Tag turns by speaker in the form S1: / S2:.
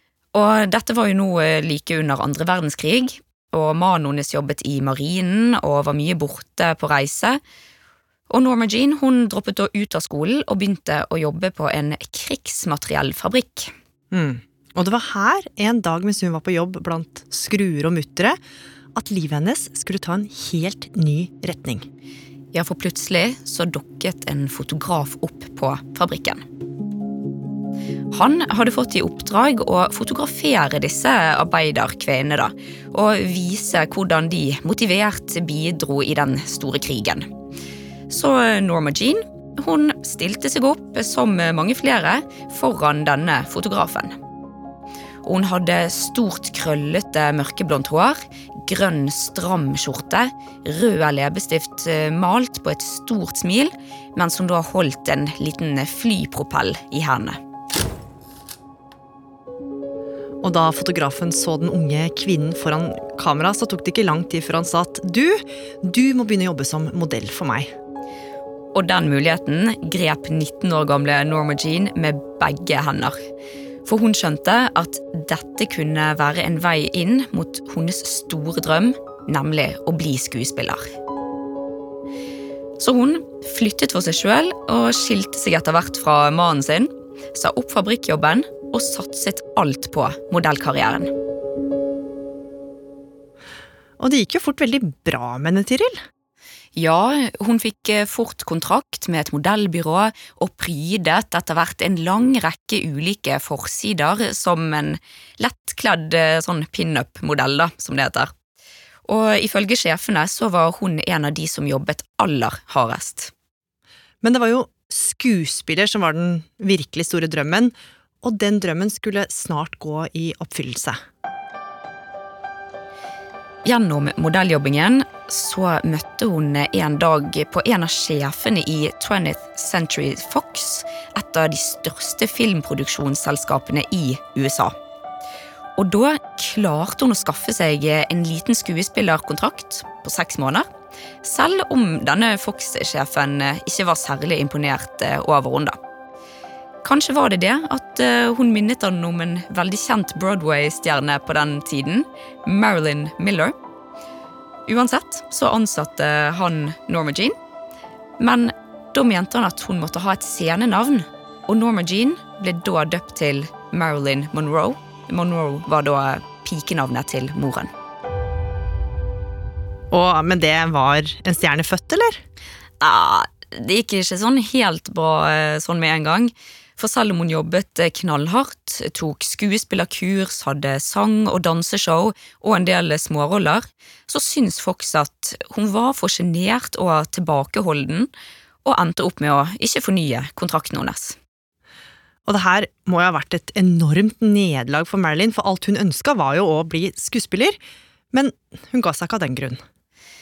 S1: Og dette var jo nå like under andre verdenskrig, og mannen hennes jobbet i marinen og var mye borte på reise. Og Norma Jean hun droppet da ut av skolen og begynte å jobbe på en krigsmateriellfabrikk.
S2: Mm. Og det var her, en dag mens hun var på jobb blant skruer og muttere, at livet hennes skulle ta en helt ny retning.
S1: Ja, for plutselig så dukket en fotograf opp på fabrikken. Han hadde fått i oppdrag å fotografere disse arbeiderkvinnene. og vise hvordan de motivert bidro i den store krigen. Så Norma Jean hun stilte seg opp, som mange flere, foran denne fotografen. Hun hadde stort, krøllete, mørkeblondt hår, grønn, stram skjorte, rød leppestift malt på et stort smil, mens hun da holdt en liten flypropell i hendene.
S2: Og da fotografen så den unge kvinnen foran kamera, så tok det ikke lang tid før han sa at du, du må begynne å jobbe som modell for meg.
S1: Og den muligheten grep 19 år gamle Norma Jean med begge hender. For hun skjønte at dette kunne være en vei inn mot hennes store drøm, nemlig å bli skuespiller. Så hun flyttet for seg sjøl og skilte seg etter hvert fra mannen sin, sa opp fabrikkjobben og satset alt på modellkarrieren.
S2: Og det gikk jo fort veldig bra med henne, Tiril.
S1: Ja, hun fikk fort kontrakt med et modellbyrå og prydet etter hvert en lang rekke ulike forsider som en lettkledd sånn pinup-modell, som det heter. Og ifølge sjefene så var hun en av de som jobbet aller hardest.
S2: Men det var jo skuespiller som var den virkelig store drømmen, og den drømmen skulle snart gå i oppfyllelse.
S1: Gjennom modelljobbingen så møtte hun en dag på en av sjefene i 20th Century Fox, et av de største filmproduksjonsselskapene i USA. Og da klarte hun å skaffe seg en liten skuespillerkontrakt på seks måneder, selv om denne Fox-sjefen ikke var særlig imponert over henne. Kanskje var det det at hun minnet han om en veldig kjent Broadway-stjerne på den tiden, Marilyn Miller. Uansett så ansatte han Norma Jean, men da mente han at hun måtte ha et scenenavn, og Norma Jean ble da døpt til Marilyn Monroe. Monroe var da pikenavnet til moren.
S2: Og, men det var en stjerne født, eller?
S1: Ja, det gikk ikke sånn helt bra sånn med en gang. For selv om hun jobbet knallhardt, tok skuespillerkurs, hadde sang- og danseshow og en del småroller, så syns Fox at hun var for sjenert og tilbakeholden, og endte opp med å ikke fornye kontrakten hennes.
S2: Og det her må jo ha vært et enormt nederlag for Marilyn, for alt hun ønska var jo å bli skuespiller, men hun ga seg ikke av den grunn.